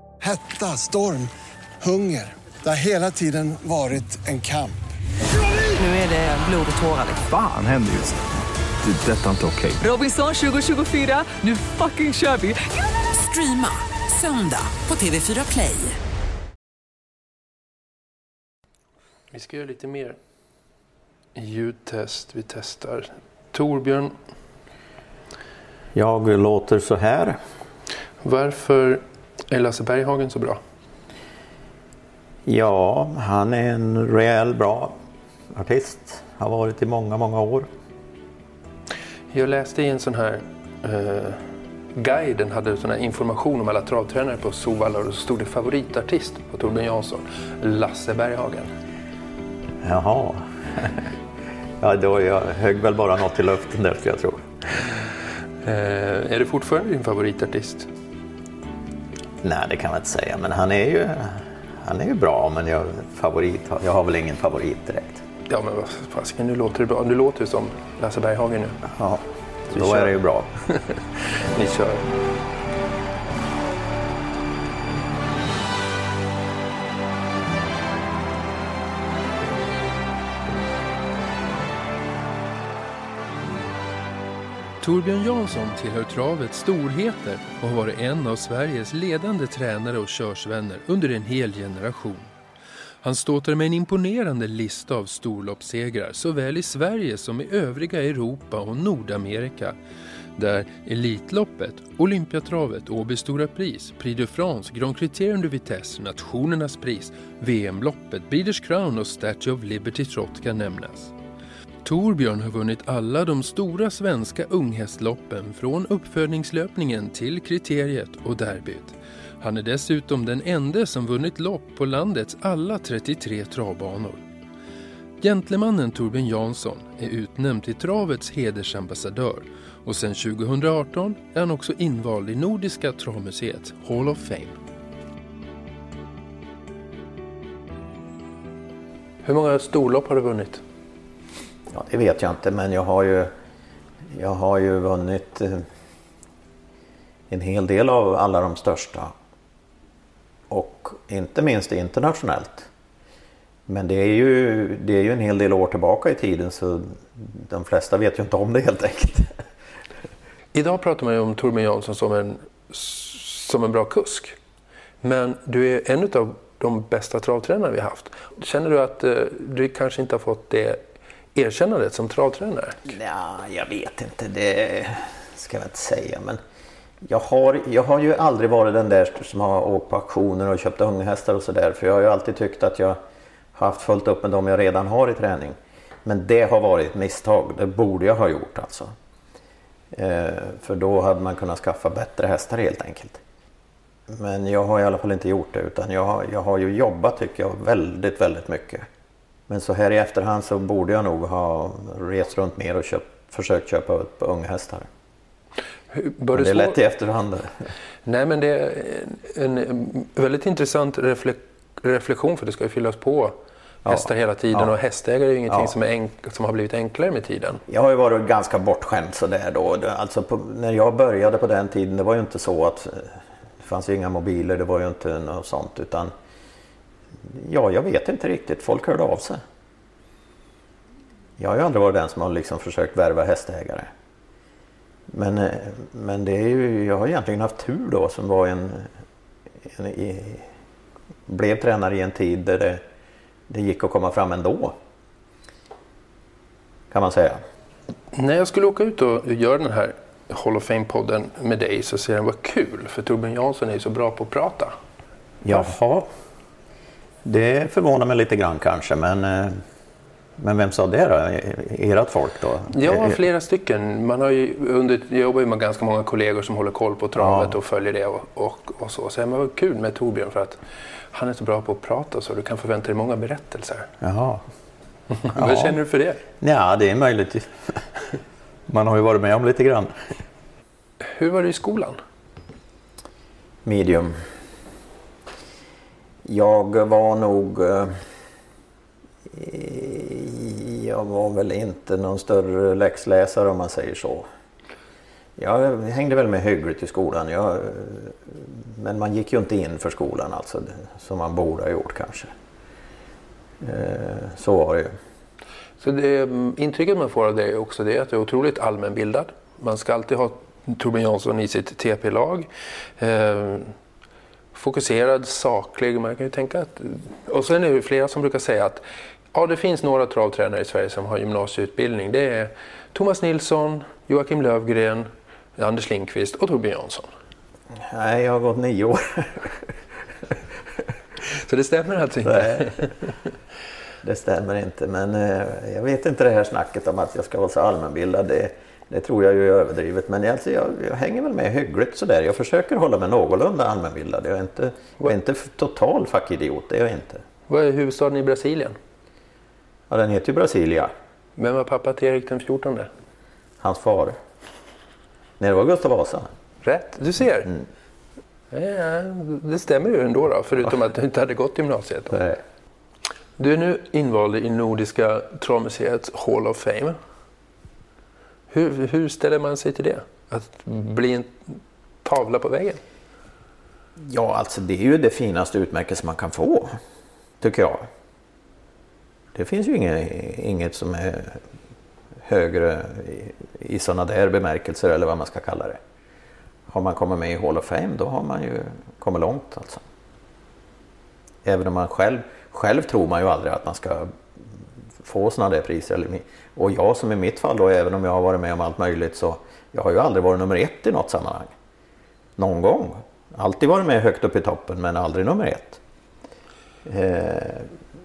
Hetta, storm, hunger. Det har hela tiden varit en kamp. Nu är det blod och tårar. Fan händer just nu. Det. är Detta är inte okej. Robinson 2024, nu fucking kör vi! Streama söndag på TV4 Play. Vi ska göra lite mer ljudtest. Vi testar. Torbjörn, Jag låter så här. varför är Lasse Berghagen så bra? Ja, han är en rejäl bra artist. Har varit i många, många år. Jag läste i en sån här eh, guiden hade sån information om alla travtränare på Sovalla och så stod det favoritartist på Torbjörn Jansson, Lasse Berghagen. Jaha. Ja, då jag högg väl bara något i luften där skulle jag tro. Eh, är det fortfarande din favoritartist? Nej, det kan man inte säga. Men han är ju, han är ju bra. Men jag, favorit, jag har väl ingen favorit direkt. Ja men vad fasiken, nu låter det bra. Nu låter det som Lasse Berghagen nu. Ja, då är det ju bra. Vi kör. Torbjörn Jansson tillhör travets storheter och har varit en av Sveriges ledande tränare och körsvänner under en hel generation. Han ståtar med en imponerande lista av storloppssegrar såväl i Sverige som i övriga Europa och Nordamerika. Där Elitloppet, Olympiatravet, Åby Stora Pris, Prix de France, Grand Criterium de Vitesse, Nationernas pris, VM-loppet, Breeders Crown och Statue of Liberty Trot kan nämnas. Torbjörn har vunnit alla de stora svenska unghästloppen från uppfödningslöpningen till kriteriet och derbyt. Han är dessutom den enda som vunnit lopp på landets alla 33 travbanor. Gentlemannen Torbjörn Jansson är utnämnd till travets hedersambassadör och sedan 2018 är han också invald i Nordiska travmuseet Hall of Fame. Hur många storlopp har du vunnit? Ja, det vet jag inte, men jag har ju, jag har ju vunnit eh, en hel del av alla de största. Och inte minst internationellt. Men det är, ju, det är ju en hel del år tillbaka i tiden så de flesta vet ju inte om det helt enkelt. Idag pratar man ju om Torbjörn Jansson som en, som en bra kusk. Men du är en av de bästa travtränare vi har haft. Känner du att eh, du kanske inte har fått det erkännandet som travtränare? Ja, jag vet inte, det ska jag inte säga. Men jag har, jag har ju aldrig varit den där som har åkt på auktioner och köpt unghästar och sådär. För jag har ju alltid tyckt att jag har haft fullt upp med dem jag redan har i träning. Men det har varit ett misstag. Det borde jag ha gjort alltså. Eh, för då hade man kunnat skaffa bättre hästar helt enkelt. Men jag har i alla fall inte gjort det utan jag har, jag har ju jobbat tycker jag väldigt, väldigt mycket. Men så här i efterhand så borde jag nog ha rest runt mer och köpt, försökt köpa upp unghästar. Bör Men det är lätt i efterhand. Nej, men det är en, en väldigt intressant refle- reflektion för det ska ju fyllas på Ja. hästar hela tiden Ja. och hästägare är ju ingenting Ja. som, är som har blivit enklare med tiden. Jag har ju varit ganska bortskämd sådär då. Alltså på, när jag började på den tiden det var ju inte så att eh, det fanns ju inga mobiler, det var ju inte något sånt utan ja, jag vet inte riktigt. Folk hörde av sig. Jag har ju aldrig varit den som har liksom försökt värva hästägare. Men, eh, men det är ju, jag har egentligen haft tur då som var en, en i, blev tränare i en tid där det, det gick att komma fram ändå. Kan man säga. När jag skulle åka ut och göra den här Hall of Fame-podden med dig så ser jag vad kul, för Torbjörn Jansson är så bra på att prata. Jaha. Det förvånar mig lite grann kanske men, eh, men vem sa det då? Ert folk då? Ja, Eh, flera stycken. Man har ju under, jag jobbar ju med ganska många kollegor som håller koll på travet Ja. och följer det och, och, och så. Så men vad kul med Torbjörn för att han är så bra på att prata så du kan förvänta dig många berättelser. Jaha. Vad känner du för det? Ja, det är möjligt. Man har ju varit med om lite grann. Hur var det i skolan? Medium. Jag var nog... Eh, jag var väl inte någon större läxläsare om man säger så. Jag hängde väl med hyggligt i skolan. Jag, men man gick ju inte in för skolan alltså, som man borde ha gjort kanske. Eh, så var det ju. Så det, intrycket man får av dig är också det att du är otroligt allmänbildad. Man ska alltid ha Torbjörn Jansson i sitt TP-lag. Eh, Fokuserad, saklig. Man kan ju tänka att, och sen är det flera som brukar säga att ja, det finns några travtränare i Sverige som har gymnasieutbildning. Det är Thomas Nilsson, Joakim Lövgren, Anders Lindqvist och Torbjörn Jansson. Nej, jag har gått nio år. Så det stämmer alltså inte? Nej, det stämmer inte. Men eh, jag vet inte det här snacket om att jag ska vara så allmänbildad. Det, det tror jag ju är överdrivet. Men alltså, jag, jag hänger väl med hyggligt sådär. Jag försöker hålla mig någorlunda allmänbildad. Jag är inte, jag är inte total fackidiot, det är jag inte. Vad är huvudstaden i Brasilien? Ja, den heter ju Brasilia. Vem var pappa till Erik den XIV? Hans far. Nej, det var Gustav Vasa. Rätt, du ser. Ja, det stämmer ju ändå då, förutom att du inte hade gått gymnasiet. Då. Nej. Du är nu invald i Nordiska travmuseets Hall of Fame. Hur, hur ställer man sig till det? Att bli en tavla på väggen? Ja, alltså det är ju det finaste utmärkelse man kan få. Tycker jag. Det finns ju inget, inget som är högre i, i sådana där bemärkelser eller vad man ska kalla det. Har man kommit med i Hall of Fame då har man ju kommit långt alltså. Även om man själv, själv tror man ju aldrig att man ska få sådana där priser. Och jag som i mitt fall då, även om jag har varit med om allt möjligt så jag har ju aldrig varit nummer ett i något sammanhang. Någon gång. Alltid varit med högt upp i toppen men aldrig nummer ett. Eh,